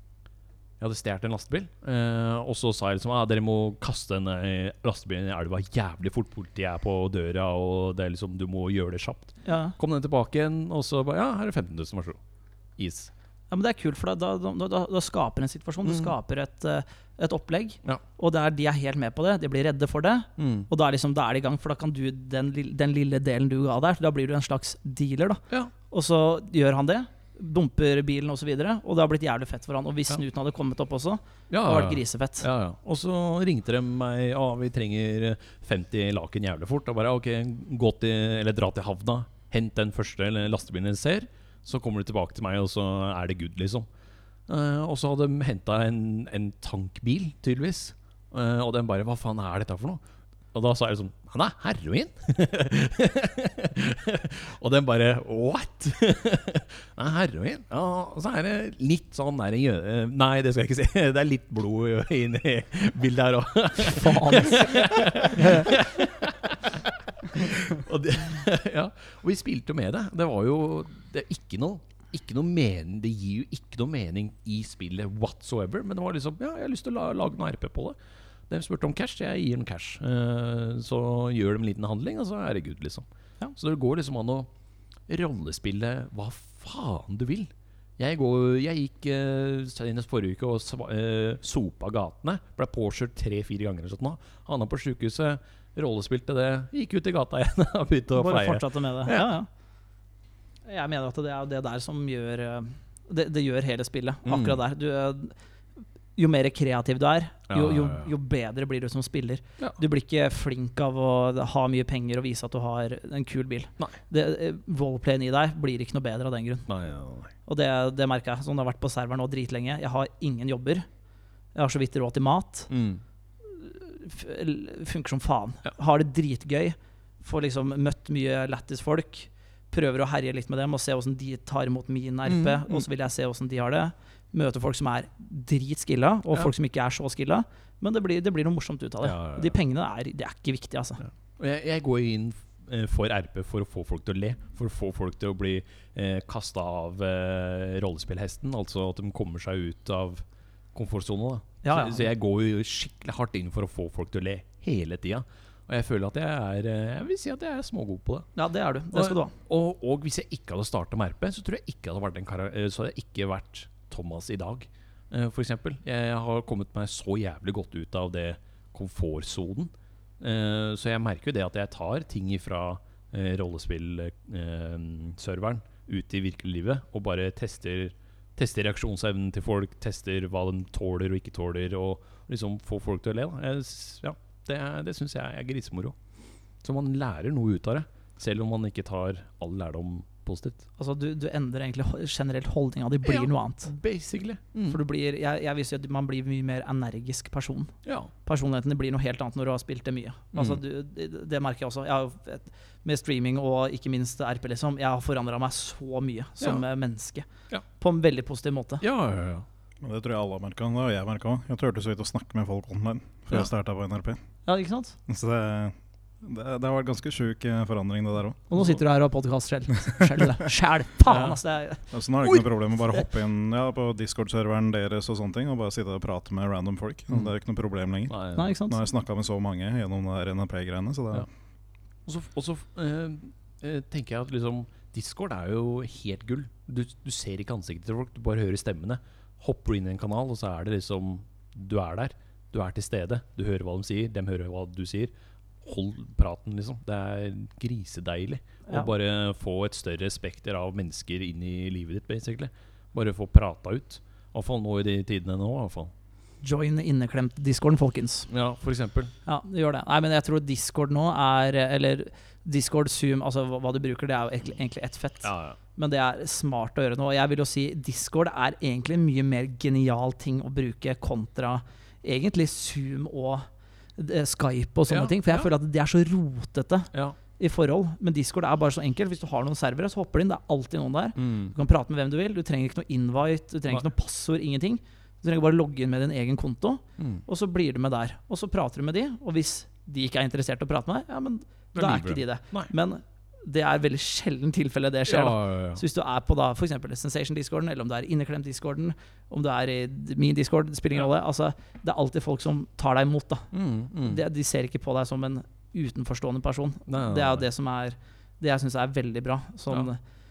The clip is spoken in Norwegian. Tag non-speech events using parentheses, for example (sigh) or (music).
Jeg hadde stjålet en lastebil, eh, og så sa jeg liksom ah, dere må kaste den eh, lastebilen i elva jævlig fort. Politiet er på døra, og det er liksom, du må gjøre det kjapt. Ja. Kom den tilbake igjen, og så bare Ja, her er 15 000, vær så god. Is. ja, men det er kult, for da, da, da, da, da skaper en situasjon. Du Mm. skaper et, eh, et opplegg, Ja. og der de er helt med på det. De blir redde for det, og da er, liksom, da er de i gang. For da kan du den, lill- den lille delen du ga der, da blir du en slags dealer, da. Ja. Og så gjør han det. Dumper bilen osv. Og, så videre, og det har blitt jævlig fett for han. Og hvis Ja. Ah. snuten hadde kommet opp også, Ja, det hadde vært grisefett. Ja, ja. Og så ringte de meg Ja, vi trenger 50 laken jævlig fort. Og bare ok, gå til, eller dra til havna, hent den første eller lastebilen dere ser. Så kommer du tilbake til meg, og så er det good, liksom. Eh, og så hadde de henta en, en tankbil, tydeligvis. Eh, og den bare Hva faen er dette for noe? Og da sa jeg liksom Han er heroin! (laughs) og den bare What?! (laughs) Nei, heroin. Ja, og så er det litt sånn der, jø- Nei, det skal jeg ikke si. (laughs) Det er litt blod inni bildet her òg. Faen, ass. (laughs) Og, det- (laughs) ja. og vi spilte jo med det. Det var jo det er ikke noe ikke noe mening, Det gir jo ikke noe mening i spillet whatsoever. Men det var liksom Ja, jeg har lyst til å la, lage noe RP på det. De spurte om cash, jeg gir dem cash. Eh, så gjør de en liten handling, og så er det good, liksom. Ja. Så det går liksom an å rollespille hva faen du vil. Jeg, går, jeg gikk eh, senest forrige uke og sva, eh, sopa gatene. Ble påkjørt tre-fire ganger. eller sånt nå. Havna på sjukehuset, rollespilte det, gikk ut i gata igjen (laughs) og begynte å Bare feie. fortsette med det. Ja, ja. Jeg mener at det er jo det der som gjør eh, Det, det gjør hele spillet, Mm. akkurat der. Du, eh, jo mer kreativ du er, jo, Ja, jo, ja, ja. jo bedre blir du som spiller. Ja. Du blir ikke flink av å ha mye penger og vise at du har en kul bil. Nei. Det, eh, roleplayen i deg blir ikke noe bedre av den grunn. Nei, nei, nei. Og det, det merker jeg. Sånn det har vært på serveren nå dritlenge. Jeg har ingen jobber. Jeg har så vidt råd til mat. Mm. F- l- Funker som faen. Ja. Har det dritgøy. Får liksom møtt mye lættis folk. Prøver å herje litt med dem og se hvordan de tar imot min RP. Mm, mm. Og så vil jeg se hvordan de har det. Møter folk som er dritskilla, og Ja. folk som ikke er så skilla. Men det blir, det blir noe morsomt ut av det. Ja, ja, ja. Og de pengene er, det er ikke viktig, altså. Og jeg, jeg går jo inn eh, for RP for å få folk til å le. For å få folk til å bli eh, kasta av eh, rollespillhesten. Altså at de kommer seg ut av komfortsona. da. Ja, Så, ja. så jeg går jo skikkelig hardt inn for å få folk til å le hele tida. Og jeg føler at jeg er eh, Jeg vil si at jeg er smågod på det. Ja, det er du. Det skal du ha. Og, og hvis jeg ikke hadde starta med RP, så tror jeg ikke jeg hadde vært den kara- eh, så hadde jeg ikke vært Thomas i dag, eh, for eksempel Jeg har kommet meg så jævlig godt ut av det komfortsonen. Eh, Så jeg merker jo det at jeg tar ting eh, fra rollespillserveren eh, ut i virkelig livet og bare tester, tester reaksjonsevnen til folk, tester hva de tåler og ikke tåler, og liksom får folk til å le. Da. Jeg, s- ja, det er- det syns jeg er grisemoro. Så man lærer noe ut av det. Selv om man ikke tar all lærdom positivt. Altså, du, du endrer egentlig ho- generelt holdninga di, blir Ja. Mm. noe annet. Basically. For du blir, jeg, jeg vil si at man blir mye mer energisk person. Ja. Personligheten din blir noe helt annet når du har spilt det mye. Altså, Mm. du, det, det merker jeg også. Jeg har, jo et- med streaming og ikke minst RP, liksom, jeg har forandra meg så mye som eh, menneske. Ja. På en veldig positiv måte. Ja, ja, ja. Men det tror jeg alle har merka. Det har jeg merka òg. Jeg turte så vidt å snakke med folk online før Ja. jeg starta på NRP. Ja, ikke sant? Så det, det, det har vært ganske sjuk eh, forandring, det der òg. Og nå sitter du her og har podkast (laughs) selv. Skjell det. Skjell! Ja. Faen, altså! Det er, Så nå er det ikke noe problem å bare hoppe inn ja, på Discord-serveren deres og sånne ting og bare sitte og prate med random folk. Mm. Det er ikke noe problem lenger. Nei, nei, ikke Nå sant? har jeg snakka med så mange gjennom det her NRP-greiene, så det Ja. Og så, og så eh, eh, tenker jeg at liksom Discord er jo helt gull. Du, du ser ikke ansiktet til folk, du bare hører stemmene. Hopper du inn i en kanal, og så er det liksom Du er der. Du er til stede. Du hører hva de sier, de hører hva du sier. Hold praten, liksom. Det er grisedeilig å Ja. bare få et større spekter av mennesker inn i livet ditt, basically. Bare få prata ut. Iallfall nå i de tidene nå, iallfall. Join inneklemt-discorden, folkens. Ja, for eksempel. Ja, det gjør det. Nei, men jeg tror Discord nå er Eller Discord, Zoom, altså hva hva du bruker, det er jo egentlig- egentlig ett fett. Ja, ja. Men det er smart å gjøre nå. Og Jeg vil jo si Discord er egentlig en mye mer genial ting å bruke kontra egentlig Zoom og eh, Skype og sånne Ja, ting. For jeg ja. føler at det er så rotete ja. i forhold. Men Discord er bare så enkelt. Hvis du har noen servere, så hopper du inn. Det er alltid noen der. Mm. Du kan prate med hvem du vil. Du trenger ikke noe invite, du trenger ikke noe passord, ingenting. Du trenger bare logge inn med din egen konto, Mm. og så blir du med der. Og så prater du med de, og hvis de ikke er interessert i å prate med deg, ja, men Da da er lyver ikke de det. Nei. Men det er veldig sjelden tilfelle det skjer. da. ja, ja. Så hvis du er på da for eksempel Sensation-discorden, eller om det er inneklemt-discorden, om det er i d- min discord, det spiller ingen rolle. Altså, det er alltid folk som tar deg imot. da. Mm, mm. De, de ser ikke på deg som en utenforstående person. Nei, nei, Det er jo nei. det som er Det jeg syns er veldig bra. Sånn,